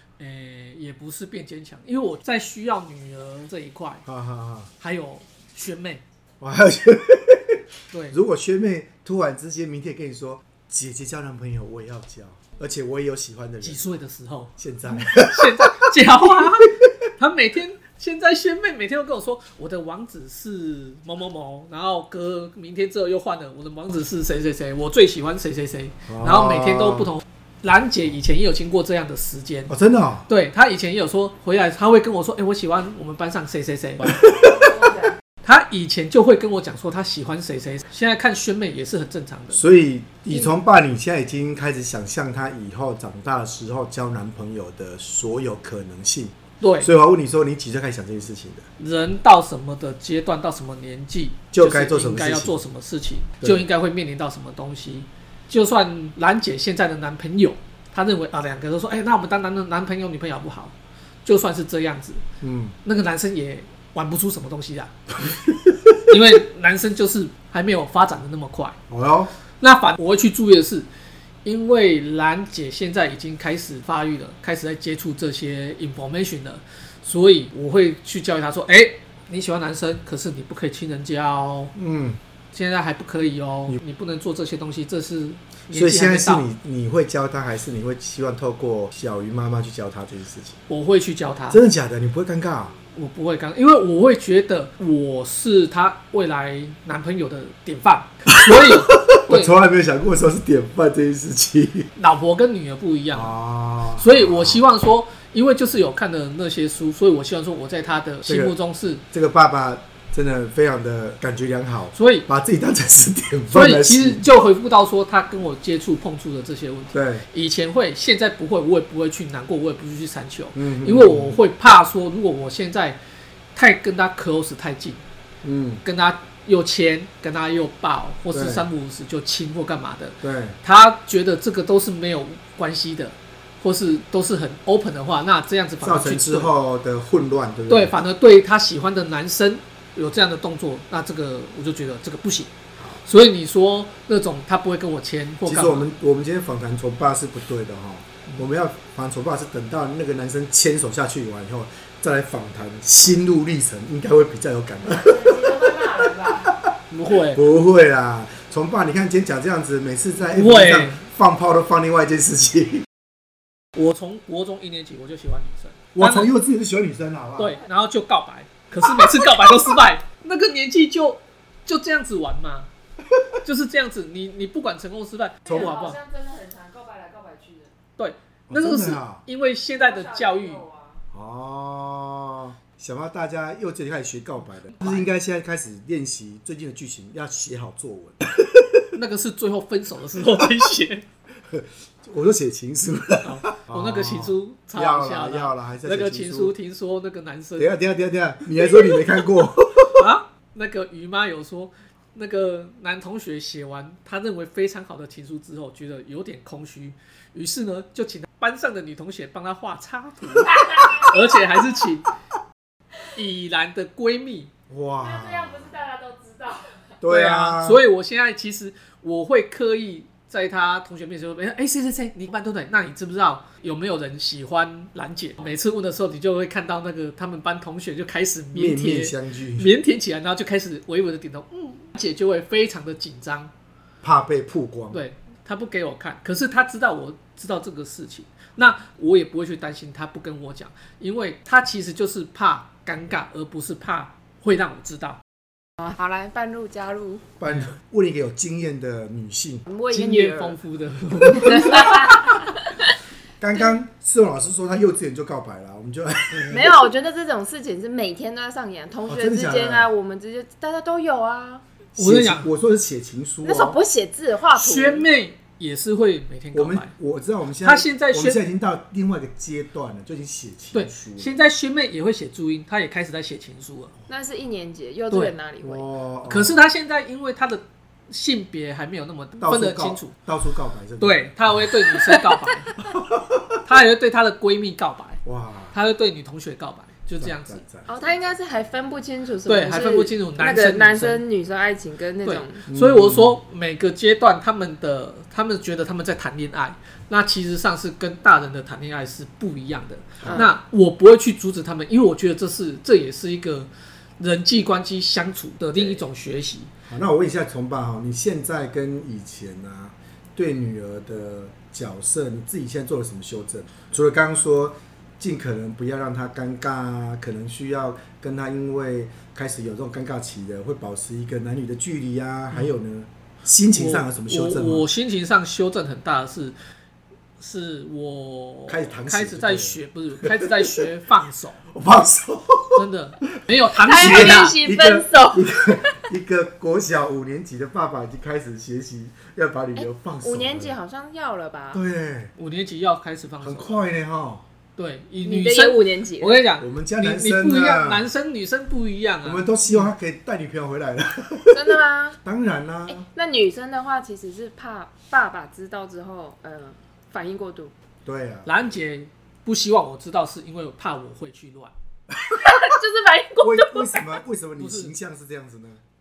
诶、呃也不是变坚强，因为我在需要女儿这一块，哈哈哈！还有学妹，我还有学妹，对， 如果学妹突然之间明天跟你说，姐姐交男朋友，我也要交，而且我也有喜欢的几人，岁的时候，现在 现在讲啊，她每天。现在学妹每天都跟我说，我的网址是某某某，然后隔明天之后又换了，我的网址是谁谁谁，我最喜欢谁谁谁，然后每天都不同。兰姐以前也有经过这样的时间，哦，真的哦，对她以前也有说回来，她会跟我说：“哎、我喜欢我们班上谁谁谁。 我不喜欢他以前就会跟我讲说他喜欢谁谁，谁现在看宣妹也是很正常的。所以以从爸，你现在已经开始想象他以后长大的时候交男朋友的所有可能性。对，所以我要问你说，你几岁开始想这件事情的？人到什么的阶段，到什么年纪，就该该做什么应该要事情做什么事情，对就应该会面临到什么东西。就算兰姐现在的男朋友，她认为啊，两个都说，哎、那我们当男的男朋友女朋友好不好？就算是这样子，嗯，那个男生也玩不出什么东西 啊，因为男生就是还没有发展的那么快。好哦哟，那反我会去注意的是，因为兰姐现在已经开始发育了，开始在接触这些 information 了，所以我会去教育她说：“哎、你喜欢男生，可是你不可以亲人家哦，嗯，现在还不可以哦你，你不能做这些东西，这所是年以纪现在还没是到。你你会教他，还是你会希望透过小鱼妈妈去教他这件事情？”我会去教她，真的假的？你不会尴尬啊、我不会刚，因为我会觉得我是她未来男朋友的典 范，所以我对从来没有想过说是典范这件事情老婆跟女儿不一样。啊所以我希望说，因为就是有看的那些书，所以我希望说我在他的心目中是，这个爸爸真的非常的感觉良好，所以把自己当成是典所范以来其实使。就回复到说他跟我接触碰触的这些问题，对，以前会，现在不会，我也不会去难过，我也不会去闪求，嗯因为我会怕说，如果我现在太跟他 close 太近，嗯，跟他又牵，跟他又抱，或是对三不五时就亲或干嘛的，对，他觉得这个都是没有关系的，或是都是很 open 的话，那这样子反而造成去之对后的混乱，对不对，对？反而对他喜欢的男生有这样的动作，那这个我就觉得这个不行。所以你说那种他不会跟我签或其干实我嘛，们我们今天访谈丑爸是不对的哈、我们要访谈丑爸是等到那个男生牵手下去完以后，再来访谈心路历程，应该会比较有感觉。不会，不会啦，崇爸，你看今天讲这样子，每次在 F 不会上放炮都放另外一件事情。我从国中一年级我就喜欢女生，我当从然幼稚园就喜欢女生，好不好？对，然后就告白，可是每次告白都失 败，那个年纪就就这样子玩嘛，就是这样子，你你不管成功失败，从好不好？像真的很常告白来告白去的。哦，那个真是的啊因为现在的教育，哦，想到大家幼稚园开始学告白的，就是应该现在开始练习最近的剧情，要写好作文。那个是最后分手的时候才写。我都写情书了，我那个情书超哦要好笑啦的，要啦，还是要那个写情书书。听说那个男生等一下，等一下，等一下，等一下，你还说你没看 过？啊，那个于妈有说，那个男同学写完他认为非常好的情书之后，觉得有点空虚，于是呢就请班上的女同学帮他画插图， 而且还是请以然的闺蜜。哇那这，样不是大家都知道？对啊，啊所以以我现在其实我会刻意。在他同学面前说：“哎、谁谁谁，你班对不对？那你知不知道有没有人喜欢兰姐？”每次问的时候，你就会看到那个他们班同学就开始腼面腆面相觑，腼腆起来，然后就开始微微的点头，嗯，姐就会非常的紧张，怕被曝光。对她不给我看，可是她知道我知道这个事情，那我也不会去担心她不跟我讲，因为她其实就是怕尴尬，而不是怕会让我知道。好来，半路加入，不然问一个有经验的女性。我经验丰富的，刚刚施荣老师说他幼稚园就告白了，我们就 没有，我觉得这种事情是每天都在上演，同学之哦真间的假啊，的我们之间大家都有啊。我跟你写讲我说的是写情书、那时候哦。不会写字，画图。 学妹也是会每天我告们白。我知道我们现在他现在我们宣现在已经到另外一个阶段了，就已经写情对，书现在学妹也会写注音，她也开始在写情书了。那是一年级，幼稚园哪里会？哦可是她现在因为她的性别还没有那么到分处得告清楚，，到处告白是不是？对，她还会对女生告白，她也会对她的闺蜜告白。哇，他会对女同学告白，就这样子。赞，赞赞哦，他应该是还分不清楚什么对是还分不清楚那男个生男女生生女生爱情跟那对种，嗯所以我说每个阶段他们的他们觉得他们在谈恋爱，那其实上是跟大人的谈恋爱是不一样的。嗯那我不会去阻止他们，因为我觉得这是这也是一个人际关系相处的另一种学习。好，那我问一下崇爸哈，你现在跟以前啊，对女儿的角色，你自己现在做了什么修正？除了刚刚说尽可能不要让她尴尬啊，可能需要跟她因为开始有这种尴尬期的，会保持一个男女的距离啊，还有呢，心情上有什么修正我我吗？我心情上修正很大的是，是我开始弹琴开始在学，不是开始在学放手。我放手， 真的没有淌他血要练的。习分啊手。一个一个国小五年级的爸爸已经开始学习要把女儿放手了。五年级好像要了吧？对，五年级要开始放很手，快呢哈。对，以你女的也生，五年级我，跟你讲，我们家男你你生不一样，啊男，生女生不一样我啊们。都希望他可以带女朋友回来了。 真的吗？ 当然啦嗯哎，那女生的话其实是怕爸爸知道之后，呃，反应过度。 对啊，兰姐不希望我知道，是因为怕我会去乱，就是反应过为为什么为什么你不是形象是这样子呢？